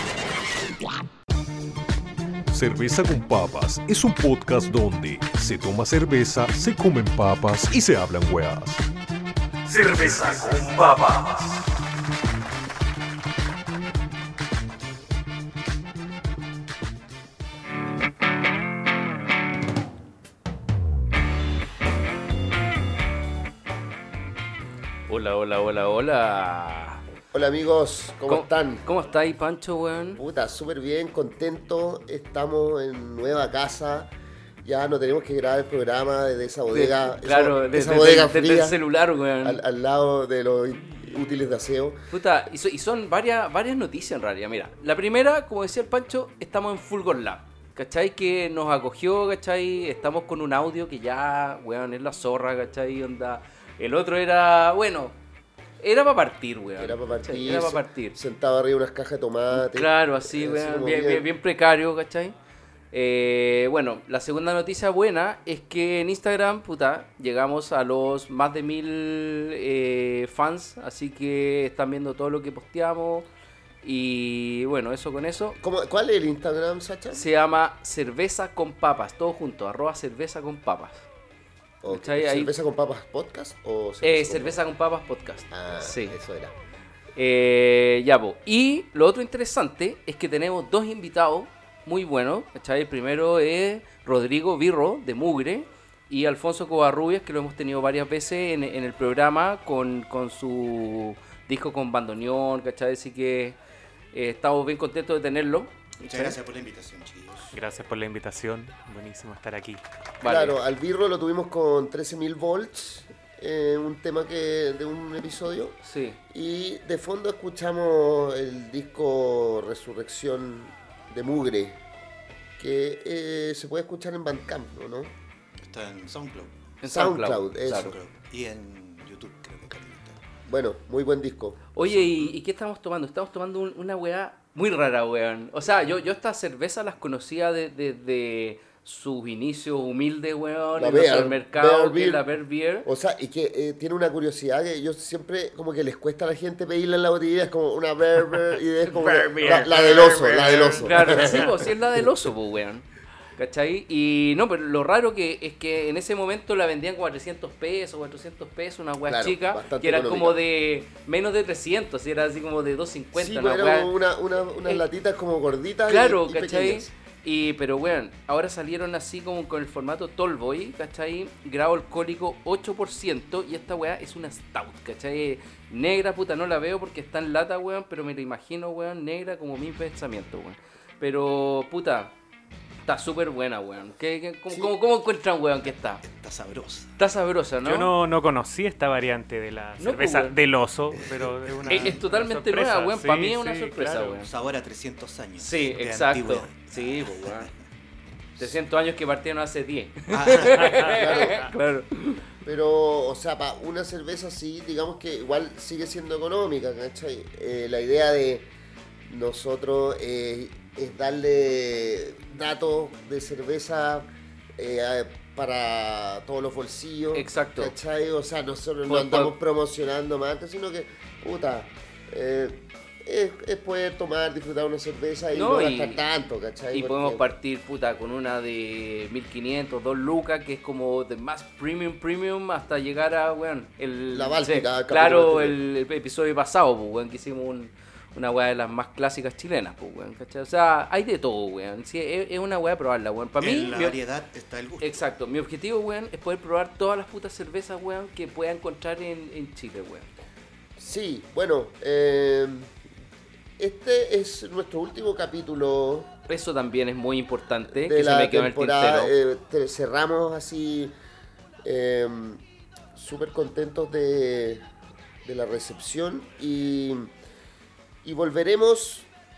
Cerveza con Papas es un podcast donde se toma cerveza, se comen papas y se hablan weas. Cerveza con Papas. Hola, hola, hola, hola. Hola amigos, ¿cómo, están? ¿Cómo está ahí, Pancho, weón? Puta, súper bien, contento. Estamos en nueva casa. Ya no tenemos que grabar el programa desde esa bodega. De- claro, esa, desde esa bodega el fría celular, weón. al, al lado de los in- útiles de aseo. Puta, y, so- y son varias, varias noticias en realidad. Mira, la primera, como decía el Pancho, estamos en Fulgor Lab. ¿Cachai? Que nos acogió, ¿cachai? Estamos con un audio que ya, weón, es la zorra, ¿cachai? Onda. El otro era, bueno, era para partir, weón. Era para ¿cachai? partir. Era para se- partir. Sentado arriba de unas cajas de tomate. Claro, así, Eh, weón, como bien, bien- bien precario, ¿cachai? Eh, bueno, la segunda noticia buena es que en Instagram, puta, llegamos a los más de mil eh, fans, así que están viendo todo lo que posteamos. Y bueno, eso con eso. ¿Cómo- ¿Cuál es el Instagram, Sacha? Se llama Cerveza con Papas, todo junto, arroba cerveza con papas. Ok, ¿cachai? Ahí- ¿Cerveza con papas podcast? o Eh, con- cerveza con papas podcast. Ah, sí. eso era. Eh, ya, po. Y lo otro interesante es que tenemos dos invitados muy buenos. ¿cachai? El primero es Rodrigo Birro, de Mugre, y Alfonso Covarrubias, que lo hemos tenido varias veces en, en el programa con, con su disco con bandoneón, ¿cachai? Así que eh, estamos bien contentos de tenerlo. Muchas gracias por la invitación, chicos. Gracias por la invitación. Buenísimo estar aquí. Vale. Claro, al birro lo tuvimos con 13.000 volts, eh, un tema que de un episodio. Sí. Y de fondo escuchamos el disco Resurrección de Mugre, que eh, se puede escuchar en Bandcamp, ¿no? ¿no? Está en SoundCloud. En SoundCloud, eso. claro. SoundCloud. Y en YouTube creo que también está. Bueno, muy buen disco. Oye, ¿y, y qué estamos tomando? Estamos tomando un- una weá muy rara, weón. O sea, yo, yo estas cervezas las conocía de- desde sus inicios humildes, weón, La en los Bear- supermercados, Bear que es Beer. la Bear Beer. O sea, y que eh, tiene una curiosidad que yo siempre, como que les cuesta a la gente pedirla en la botella, es como una berber, y es como Bear Beer. la, la del oso, la del oso. Claro, sí, pues, sí, es la del oso, pues, weón. ¿Cachai? Y no, pero lo raro que es que en ese momento la vendían como a 300 pesos, 400 pesos, una weá Claro, chica, bastante que era económica. como de menos de 300, y era así como de 250, Sí, pues, una pero weá. eran una, una- unas Eh, latitas como gorditas. y- Claro, y ¿cachai? pequeñas. Y, pero weón, ahora salieron así como con el formato Tallboy, ¿cachai? Grado alcohólico 8% y esta weá es una stout, ¿cachai? Negra, puta, no la veo porque está en lata, weón, pero me la imagino, weón, negra como mi pensamiento, weón. Pero, puta, está súper buena, weón. ¿Qué, qué- cómo, Sí. cómo- cómo encuentran, weón, que está? Está sabrosa. Está sabrosa, ¿no? Yo no, no conocí esta variante de la No, cerveza pues, weón. del oso, pero es una. Es, es totalmente una sorpresa. nueva, weón. Sí, Para mí es una sí, sorpresa, claro. weón. Sabor a 300 años. Sí, de exacto. antigüedad. Sí, pues, weón. 300 años que partieron hace 10. Ah, claro. Pero, o sea, para una cerveza sí, digamos que igual sigue siendo económica, ¿cachai? Eh, la idea de nosotros eh, es darle datos de cerveza eh, a- para todos los bolsillos. Exacto. ¿Cachai? O sea, nosotros no Por- andamos por- promocionando marcas, sino que, puta, eh, es, es poder tomar, disfrutar una cerveza y No, no, y- gastar tanto, ¿cachai? Y podemos Porque- partir, puta, con una de 1500, 2 lucas, que es como de más premium, premium, hasta llegar a, weón, el... La Báltica, sí, capítulo claro, el, anterior. el episodio pasado, pues, weón, que hicimos un- una weá de las más clásicas chilenas, pues, weón, ¿cachai? O sea, hay de todo, weón. Sí, es, es una weá probarla, weón. Para mí... en la mi- variedad está el gusto. Exacto, mi objetivo, weón, es poder probar todas las putas cervezas, weón, que pueda encontrar en, en Chile, weón. Sí, bueno, eh, este es nuestro último capítulo Eso también es muy importante, de que se la me quedó en el temporada. tintero. eh, te- cerramos así eh, súper contentos de, de la recepción y, y volveremos